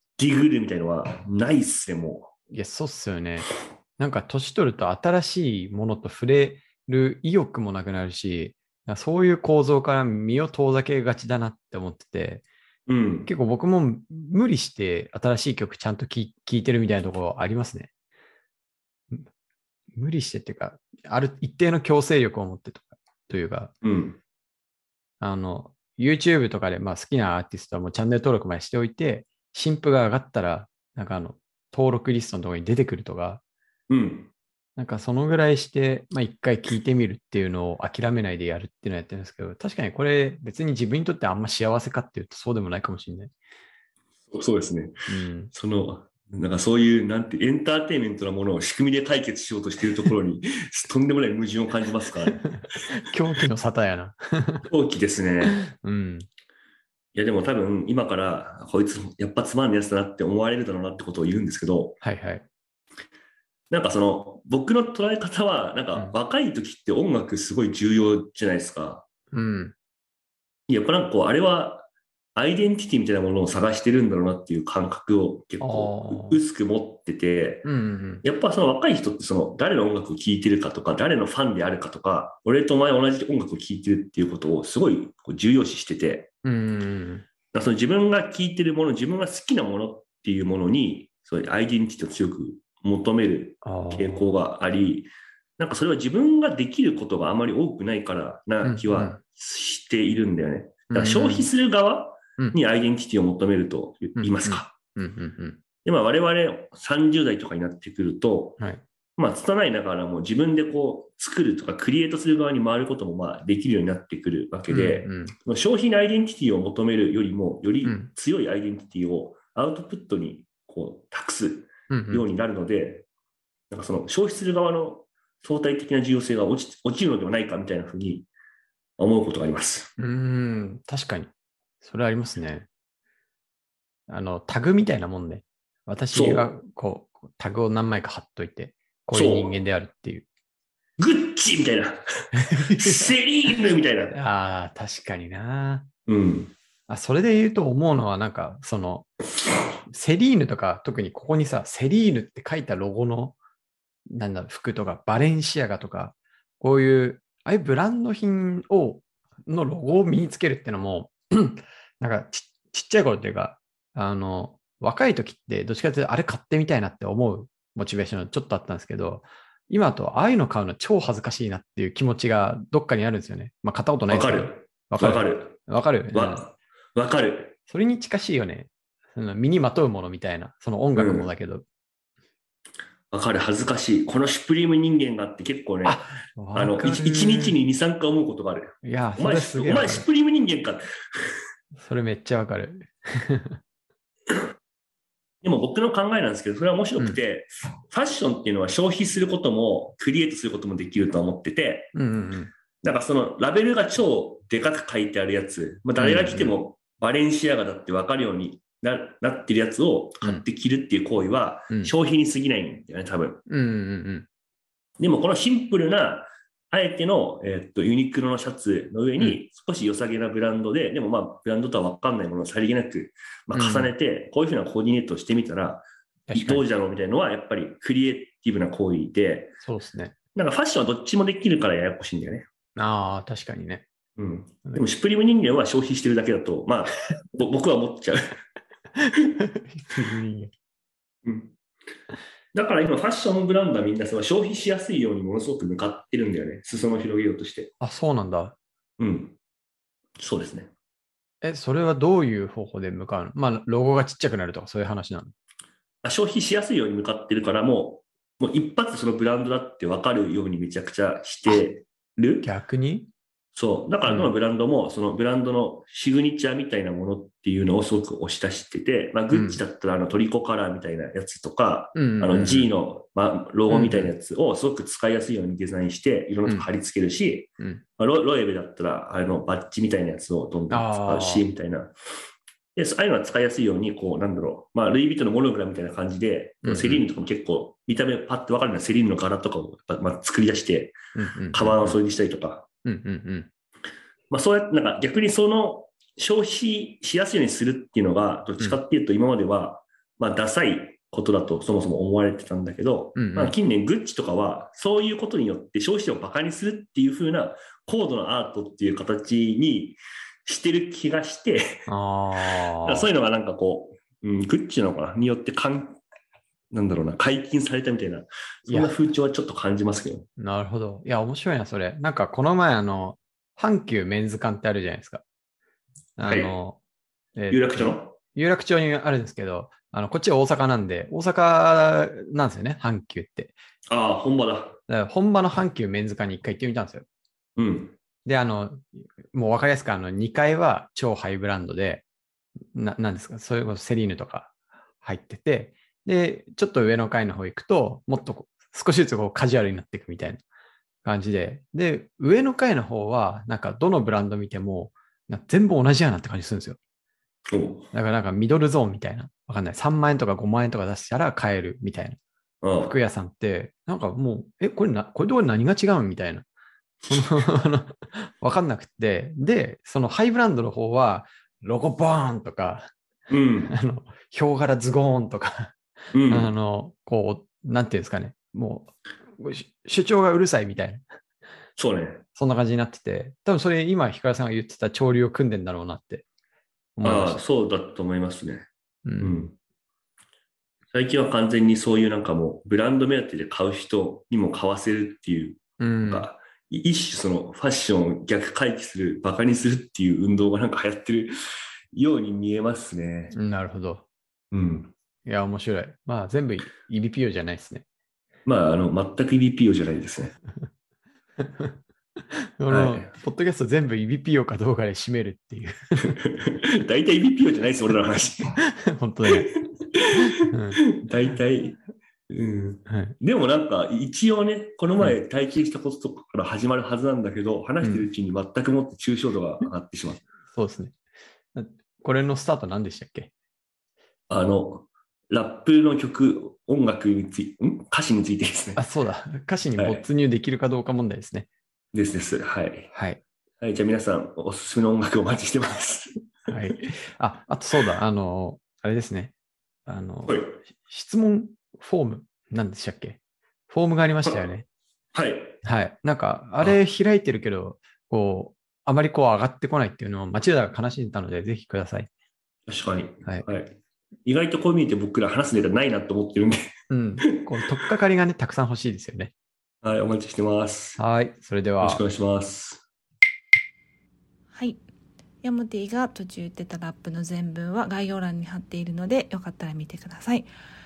ディグるみたいのはないっすね、もう。いや、そうっすよね。なんか年取ると新しいものと触れる意欲もなくなるし、そういう構造から身を遠ざけがちだなって思ってて、うん。結構僕も無理して新しい曲ちゃんと聴いてるみたいなところありますね。む無理してっていうか、ある一定の強制力を持ってとか、というか、うん。あの、YouTube とかで、まあ、好きなアーティストはもうチャンネル登録までしておいて、新譜が上がったら、なんかあの、登録リストのところに出てくるとか、うん。なんかそのぐらいして、まあ一回聞いてみるっていうのを諦めないでやるっていうのをやってるんですけど、確かにこれ別に自分にとってあんま幸せかっていうとそうでもないかもしれない。そうですね。 うん。その、なんかそういう、なんて、エンターテインメントなものを仕組みで解決しようとしているところに、とんでもない矛盾を感じますから、ね、狂気の沙汰やな。狂気ですね。うん。いや、でも多分、今から、こいつ、やっぱつまんないやつだなって思われるだろうなってことを言うんですけど、はいはい。なんかその、僕の捉え方は、なんうんか、若い時って音楽すごい重要じゃないですか。うん。やっぱなんかこう、あれは、アイデンティティみたいなものを探してるんだろうなっていう感覚を結構あー薄く持ってて、うんうんやっぱその若い人ってその誰の音楽を聴いてるかとか、誰のファンであるかとか、俺とお前同じ音楽を聴いてるっていうことをすごいこう重要視してて、うん。うんうんだからその自分が聴いてるもの、自分が好きなものっていうものに、そういうアイデンティティを強く求めるあー傾向があり、なんかそれは自分ができることがあまり多くないからな気うんうんはしているんだよね。だから消費する側にアイデンティティを求めると言いますか。うんうんで、まあ我々30代とかになってくると、うん。はい。まあ、拙いながらも自分でこう作るとかクリエイトする側に回ることもまあできるようになってくるわけで、うんうんその商品のアイデンティティを求めるよりも、よりうん強いアイデンティティをアウトプットにこう託すうんうんようになるので、なんかその消費する側の相対的な重要性が落ち落ちるのではないかみたいなふうに思うことがあります。うーん、確かに。それありますね。あの、タグみたいなもんね。私がこう、タグを何枚か貼っといて、こういう人間であるっ ていう。グッチみたい な、セリーヌみたいな。ああ、確かにな。うん。あ、それで言うと思うのは、なんか、その、セリーヌとか、特にここにさ、セリーヌって書いたロゴの、なんだろう、服とか、バレンシアガとか、こういう、ああいうブランド品を、のロゴを身につけるってのも、 なんかち、ちっちゃい頃っていうか、あの、若い時って、どっちかというと、あれ買ってみたいなって思うモチベーションちょっとあったんですけど、今と、ああいうの買うの超恥ずかしいなっていう気持ちがどっかにあるんですよね。まあ、買ったことないわですかけど。る。わわかかる。る。わかるよね。わわかる。それに近しいよね。その身にまとうものみたいな、その音楽もだけど。わかる。恥ずかしい。このシュプリーム人間があって結構ね、ああの、わかる一一日。に2、3回思うことがある。いや、おそ前、れすげえおわか前る。シュプリーム人間か。それめっちゃわかる。でも僕の考えなんですけど、それは面白くて、ファッションっていうのは消費することも、クリエイトすることもできると思ってて、うんうんだからそのラベルが超でかく書いてあるやつ、まあ、誰が来てもバレンシアガだって分かるようにななってるやつを買って着るっていう行為はうん。うん消費に過ぎないんだよね、多分。うんうんでもこのシンプルな、あえての、えーっと、ユニクロのシャツの上に少し良さげなブランドで、でもまあ、ブランドとは分かんないものをさりげなく、まあ、重ねて、こういうふうなコーディネートをしてみたら、うん。確かどうに。じゃろうみたいなのは、やっぱりクリエイティブな行為で、そうですね。なんかファッションはどっちもできるからややこしいんだよね。ああ、確か にね。うん。でも、シュプリーム人間は消費してるだけだと、 まあ、ぼ僕は思っちゃう。うん。だから今、ファッションブランドはみんなその消費しやすいようにものすごく向かってるんだよね。裾野を広げようとして。あ、そうなんだ。うん。そうですね。え、それはどういう方法で向かうのまあ、ロゴがちっちゃくなるとか、そういう話なの。あ消費しやすいように向かってるから、もう、もう一発そのブランドだって分かるようにめちゃくちゃしてる。逆にそう。だからどうのんブランドも、そのブランドのシグニチャーみたいなものっていうのをすごく押し出してて、まあ、グッチだったらあのトリコカラーみたいなやつとか、うんうんうん。あの G の、まあ、ロゴみたいなやつをすごく使いやすいようにデザインして、いろんなとこ貼り付けるし、うんまあロロエベだったら、あの、バッジみたいなやつをどんどん使うあし、ーみたいな。で、そうああいうのは使いやすいように、こう、なんだろう。まあ、ルイ・ヴィトンのモノグラムみたいな感じで、うんうんセリーヌとかも結構、見た目パッとわかるようなセリーヌの柄とかを、やっぱまあ、作り出して、うんうんうん。カバンをそれにしたりとか。うんうんまあ、そうやって、なんか逆にその、消費しやすいようにするっていうのが、どっちかっていうと今までは、まあ、ダサいことだとそもそも思われてたんだけど、うんうんまあ、近年グッチとかは、そういうことによって消費者をバカにするっていう風な高度なアートっていう形にしてる気がして、だあからあ。そういうのがなんかこう、うん、グッチなのかなによってかん、なんだろうな、解禁されたみたいな、そんな風潮はちょっと感じますけど。なるほど。いや、面白いな、それ。なんか、この前、あの、阪急メンズ館ってあるじゃないですか。あの、えー有楽町の有楽町にあるんですけど、あの、こっちは大阪なんで、大阪なんですよね、阪急って。ああ、本場だ。だから本場の阪急メンズ館に一回行ってみたんですよ。うん。で、あの、もうわかりやすく、あの、2階は超ハイブランドで、な、なんですか、そういうこと、セリーヌとか入ってて、で、ちょっと上の階の方行くと、もっとこう少しずつこうカジュアルになっていくみたいな感じで、で、上の階の方は、なんかどのブランド見ても、なんか全部同じやなって感じするんですよ。おうだからなんかミドルゾーンみたいな。わかんない。3万円とか5万円とか出したら買えるみたいな。ああ服屋さんって、なんかもう、え、これな、これどこで何が違うんみたいな。そのあの わかんなくて。で、そのハイブランドの方は、ロゴボーンとか、うん。あの、ヒョウ柄ズゴーンとか、うあ ん。の、こう、なんていうんですかね。もう、し主張がうるさいみたいな。そうね。そんな感じになってて。多分それ今、ヒカルさんが言ってた潮流を組んでんだろうなって思いまあしあ、た。そうだと思いますね。う。うんん。最近は完全にそういうなんかもう、ブランド目当てで買う人にも買わせるっていううん。か、い一種そのファッションを逆回帰する、バカにするっていう運動がなんか流行ってるように見えますね。なるほど。うん。いや、面白い。まあ、全部 EBPO じゃないですね。まあ、あの、全く BPO じゃないですね。 この、はいポッドキャスト全部 EBPO かどうかで締めるって いう。大体 BPO じゃないです、俺らの 話。本当だね。うん大体。うん、はいでもなんか一応ね、この前体験したこととかから始まるはずなんだけど、話してるうちに全くもって抽象度が上がってしまう。そうですね。これのスタート何でしたっけあの、ラップの曲、音楽について、ん歌詞についてですねあ、。そうだ。歌詞に没入できるかどうか問題ですね。ですです。はい。はい。はい、じゃあ皆さん、おすすめの音楽お待ちして ます。はい。あ、あとそうだ。あの、あれですね。あの、はい。質問フォーム、何でしたっけフォームがありましたよね。はい。はい。なんか、あれ開いてるけど、こう、あまりこう上がってこないっていうのを町田が悲しんでたので、ぜひください。確かに。はい。意外とこう見えて僕ら話すネタないなと思ってるんで、 うん。こう、とっかかりがね、たくさん欲しいですよね。はい、お待ちしてます。よはい。それでろはしくお。願いします。はい。ヤモティが途中言ってたラップの全文は概要欄に貼っているので、よかったら見てください。